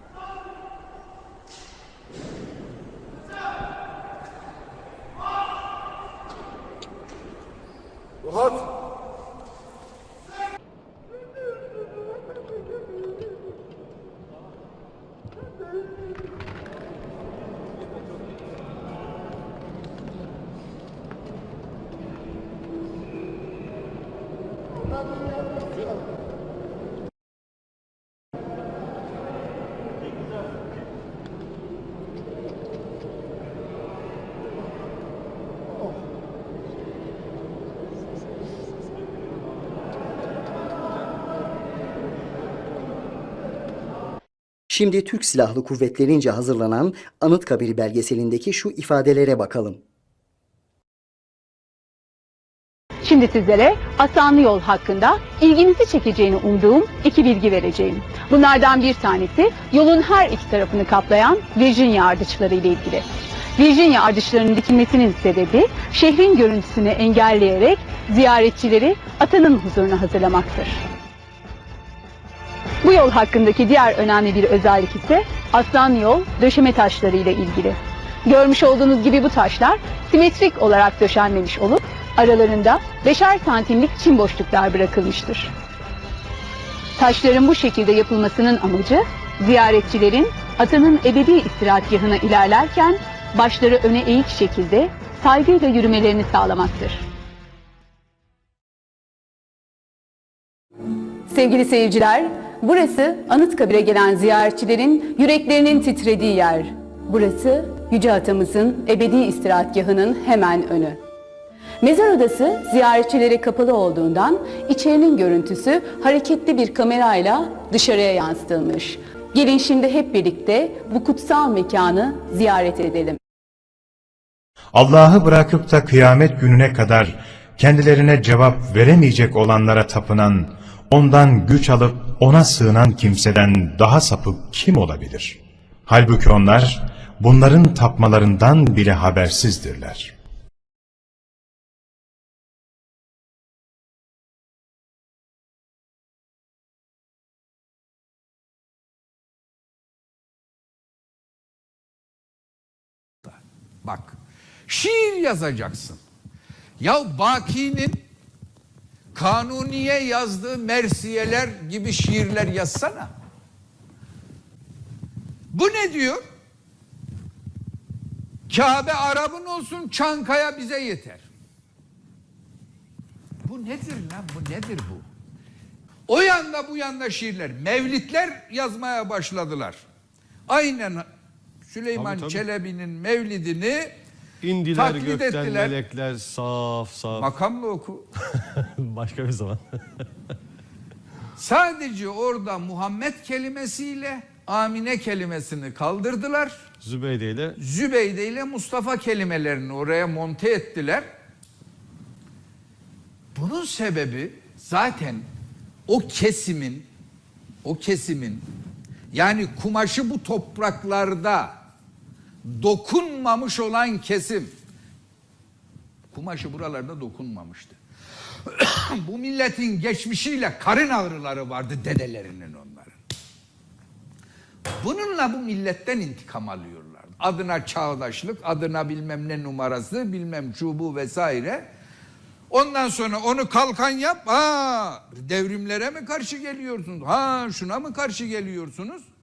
Şimdi Türk Silahlı Kuvvetlerince hazırlanan Anıtkabir belgeselindeki şu ifadelere bakalım. Şimdi sizlere Aslanlı Yol hakkında ilginizi çekeceğini umduğum iki bilgi vereceğim. Bunlardan bir tanesi yolun her iki tarafını kaplayan Virginia ardıçları ile ilgili. Virginia ardıçlarının dikilmesinin sebebi şehrin görüntüsünü engelleyerek ziyaretçileri atanın huzuruna hazırlamaktır. Bu yol hakkındaki diğer önemli bir özellik ise Aslanlı Yol döşeme taşları ile ilgili. Görmüş olduğunuz gibi bu taşlar simetrik olarak döşenmemiş olup aralarında beşer santimlik çim boşluklar bırakılmıştır. Taşların bu şekilde yapılmasının amacı ziyaretçilerin atanın ebedi istirahatgahına ilerlerken başları öne eğik şekilde saygıyla yürümelerini sağlamaktır. Sevgili seyirciler, burası Anıtkabir'e gelen ziyaretçilerin yüreklerinin titrediği yer. Burası Yüce Atamızın ebedi istirahatgahının hemen önü. Mezar odası ziyaretçilere kapalı olduğundan içerinin görüntüsü hareketli bir kamerayla dışarıya yansıtılmış. Gelin şimdi hep birlikte bu kutsal mekanı ziyaret edelim. Allah'ı bırakıp da kıyamet gününe kadar kendilerine cevap veremeyecek olanlara tapınan, ondan güç alıp ona sığınan kimseden daha sapık kim olabilir? Halbuki onlar bunların tapmalarından bile habersizdirler. Bak, şiir yazacaksın. Ya Baki'nin Kanuni'ye yazdığı mersiyeler gibi şiirler yazsana. Bu ne diyor? Kabe Arap'ın olsun, Çankaya bize yeter. Bu nedir lan? Bu nedir bu? O yanda bu yanda şiirler. Mevlitler yazmaya başladılar. Aynen Süleyman Tabii, tabii. Çelebi'nin mevlidini İndiler taklit gökten ettiler. melekler saf saf. Makam mı oku? Başka bir zaman. Sadece orada Muhammed kelimesiyle Amine kelimesini kaldırdılar. Zübeyde ile Zübeyde ile Mustafa kelimelerini oraya monte ettiler. Bunun sebebi zaten o kesimin o kesimin yani kumaşı bu topraklarda dokunmamış olan kesim kumaşı buralarda dokunmamıştı. bu milletin geçmişiyle karın ağrıları vardı dedelerinin onların. Bununla bu milletten intikam alıyorlar. Adına çağdaşlık, adına bilmem ne numarası, bilmem şu bu vesaire. Ondan sonra onu kalkan yap. Ha, devrimlere mi karşı geliyorsunuz? Ha, şuna mı karşı geliyorsunuz?